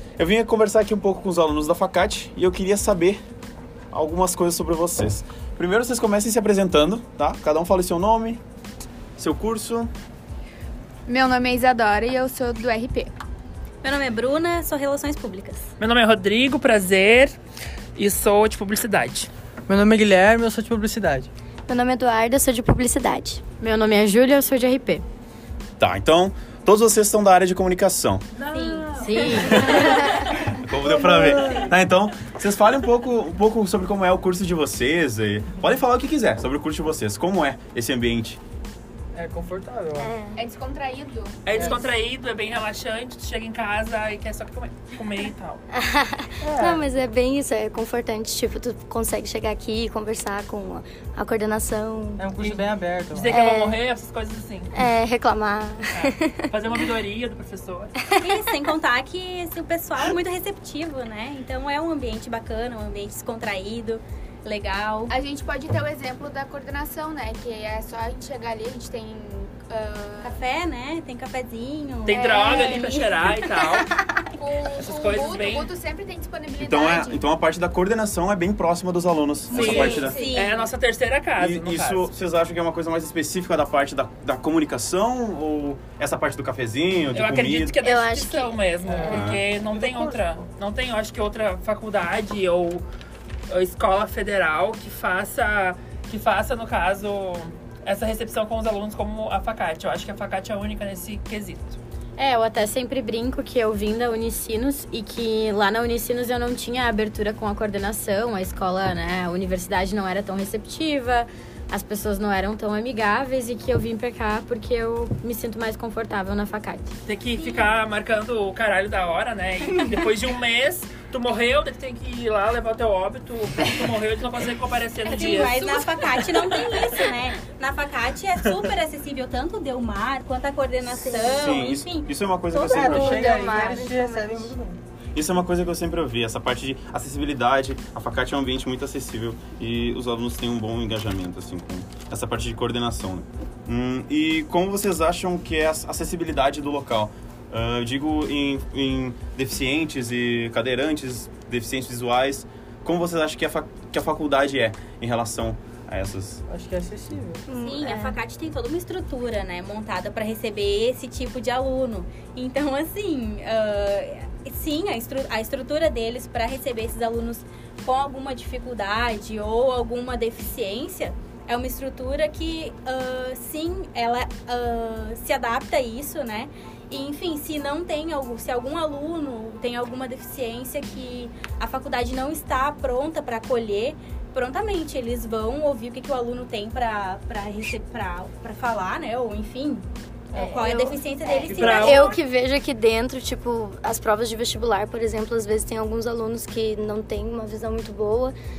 Eu vim conversar aqui um pouco com os alunos da Facate e eu queria saber algumas coisas sobre vocês. Primeiro, vocês comecem se apresentando, tá? Cada um fala o seu nome, seu curso. Meu nome é Isadora e eu sou do RP. Meu nome é Bruna, sou Relações Públicas. Meu nome é Rodrigo, prazer, e sou de publicidade. Meu nome é Guilherme, eu sou de publicidade. Meu nome é Eduardo, eu sou de publicidade. Meu nome é Júlia, eu sou de RP. Tá, então, todos vocês são da área de comunicação. Sim. Como deu pra ver. Tá, então, vocês falem um pouco, um pouco sobre como é o curso de vocês. E podem falar o que quiser sobre o curso de vocês. Como é esse ambiente? É confortável. É descontraído. É descontraído, é bem relaxante, tu chega em casa e quer só comer, comer e tal. Não, mas é bem isso, é confortante. Tipo, tu consegue chegar aqui e conversar com a coordenação, É um curso bem aberto. Dizer que eu vou morrer, essas coisas assim. é, reclamar. É. Fazer uma vidoria do professor. E sem contar que assim, o pessoal é muito receptivo, né? Então é um ambiente bacana, um ambiente descontraído, legal. A gente pode ter o exemplo da coordenação, né? Que é só a gente chegar ali, a gente tem. ah, Café, né? Tem cafezinho. Tem É. droga ali pra cheirar e tal. o, o coisas Guto, bem- o Guto sempre tem disponibilidade. Então, é, então a parte da coordenação é bem próxima dos alunos. essa parte né? da... sim. É a nossa terceira casa, E no isso caso. vocês acham que é uma coisa mais específica da parte da, da comunicação ou essa parte do cafezinho, de comida? Eu Ah. acredito que é Eu da acho instituição que- mesmo, porque não tem outra, não tem, eu acho que outra faculdade ou, ou escola federal que faça, que faça no caso essa recepção com os alunos como a Facate. Eu acho que a Facate é a única nesse quesito. É, eu até sempre brinco que eu vim da Unicinos e que lá na Unicinos eu não tinha abertura com a coordenação, a escola, né, a universidade não era tão receptiva, as pessoas não eram tão amigáveis e que eu vim pra cá porque eu me sinto mais confortável na facate. Tem que ficar marcando o caralho da hora, né? E depois de um mês, tu morreu, daí tu tem que ir lá levar o teu óbito, tu morreu e tu não consegue comparecer é no Sim, dia. mas na facate não tem isso, né? Na facate é super acessível tanto o Delmar quanto a coordenação, Sim, isso, enfim. isso é uma coisa que eu Toda sempre a ouvi. chega Tudo aí, eles é mais, te recebem muito bem. Isso é uma coisa que eu sempre ouvi, essa parte de acessibilidade. A Facate é um ambiente muito acessível e os alunos têm um bom engajamento, assim, com essa parte de coordenação. né? Hum, e como vocês acham que é a acessibilidade do local? Ah, eu digo em, em deficientes e cadeirantes, deficientes visuais. Como vocês acham que a, fa- que a faculdade é em relação a essas? Acho que é acessível. Uhum, Sim, é. a Facate tem toda uma estrutura, né, montada para receber esse tipo de aluno. Então, assim, ah, sim, a, estru- a estrutura deles para receber esses alunos com alguma dificuldade ou alguma deficiência é uma estrutura que, ah, sim, ela ah, se adapta a isso, né? E, enfim, se não tem algum, se algum aluno tem alguma deficiência que a faculdade não está pronta para acolher, prontamente eles vão ouvir o que, que o aluno tem pra, pra, rece- pra, pra falar, né? Ou enfim, qual é a eu- deficiência dele. E se pra- um não- é Eu que vejo aqui dentro, tipo, as provas de vestibular, por exemplo, às vezes tem alguns alunos que não têm uma visão muito boa,